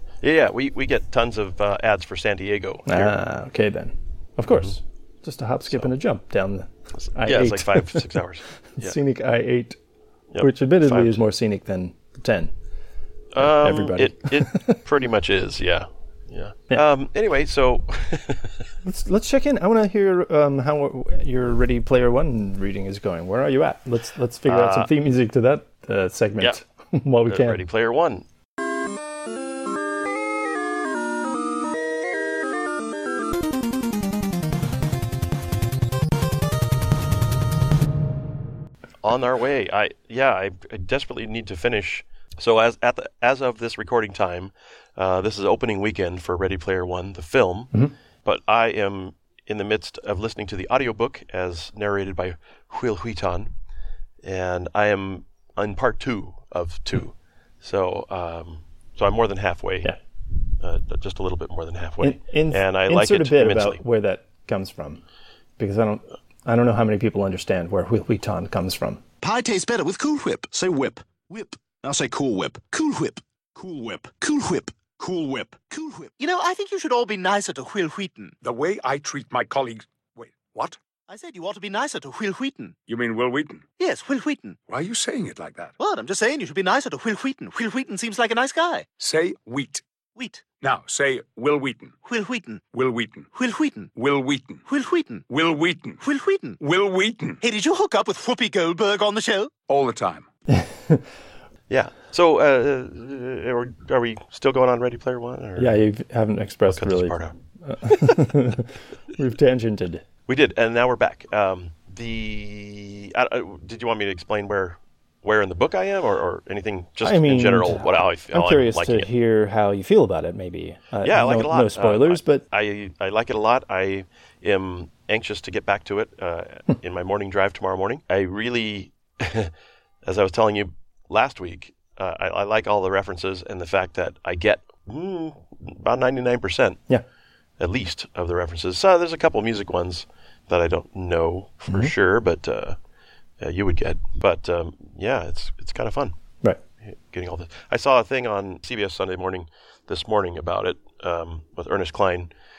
Yeah, yeah. We we get tons of uh, ads for San Diego. here. Mm-hmm. Ah, okay then. Of course, just a hop, skip, and a jump down the It's- I yeah, it's ate. like five, six hours. Yeah. Scenic I eight, Yep. which admittedly Five. is more scenic than ten. Um, everybody. It, it pretty much is, yeah. Yeah. Yeah. Um, anyway, so Let's let's check in. I want to hear um, how your Ready Player One reading is going. Where are you at? Let's let's figure out some theme music to that uh, segment while we can. Ready Player One. On our way. I yeah. I, I desperately need to finish. So as at the, as of this recording time, uh, this is opening weekend for Ready Player One, the film. Mm-hmm. But I am in the midst of listening to the audiobook as narrated by Huil Huitan and I am on part two of two. So, um, so I'm more than halfway. Yeah. Uh, just a little bit more than halfway, In, in, and I like insert it a bit immensely. about where that comes from, because I don't I don't know how many people understand where Wheel Wheaton comes from. Pie tastes better with Cool Whip. Say whip. Whip. I'll say Cool Whip. Cool Whip. Cool Whip. Cool Whip. Cool Whip. Cool Whip. You know, I think you should all be nicer to Will Wheaton. The way I treat my colleagues. Wait, what? I said you ought to be nicer to Will Wheaton. You mean Will Wheaton? Yes, Will Wheaton. Why are you saying it like that? What? I'm just saying you should be nicer to Will Wheaton. Will Wheaton seems like a nice guy. Say wheat. Wheat. Now, say Will Wheaton. Will Wheaton. Will Wheaton. Will Wheaton. Will Wheaton. Will Wheaton. Will Wheaton. Will Wheaton. Will Wheaton. Hey, did you hook up with Whoopi Goldberg on the show? All the time. yeah. So, uh, uh, are we- are we still going on Ready Player One? Or Yeah, you haven't expressed cut really. this part out. We've tangented. We did, and now we're back. Um, the I, I, did you want me to explain where where in the book I am, or, or anything just I mean, in general? What how I, how I'm curious liking to it? hear how you feel about it. Maybe. Uh, yeah, I no, like it a lot. No spoilers, Uh, I- but I, I like it a lot. I am anxious to get back to it uh, in my morning drive tomorrow morning. I really, as I was telling you last week, uh, I, I like all the references and the fact that I get mm, about ninety nine percent yeah, at least of the references. So there's a couple music ones that I don't know for sure, but uh, uh, you would get. But um, yeah, it's it's kind of fun right. getting all this. I saw a thing on CBS Sunday Morning this morning about it um, with Ernest Klein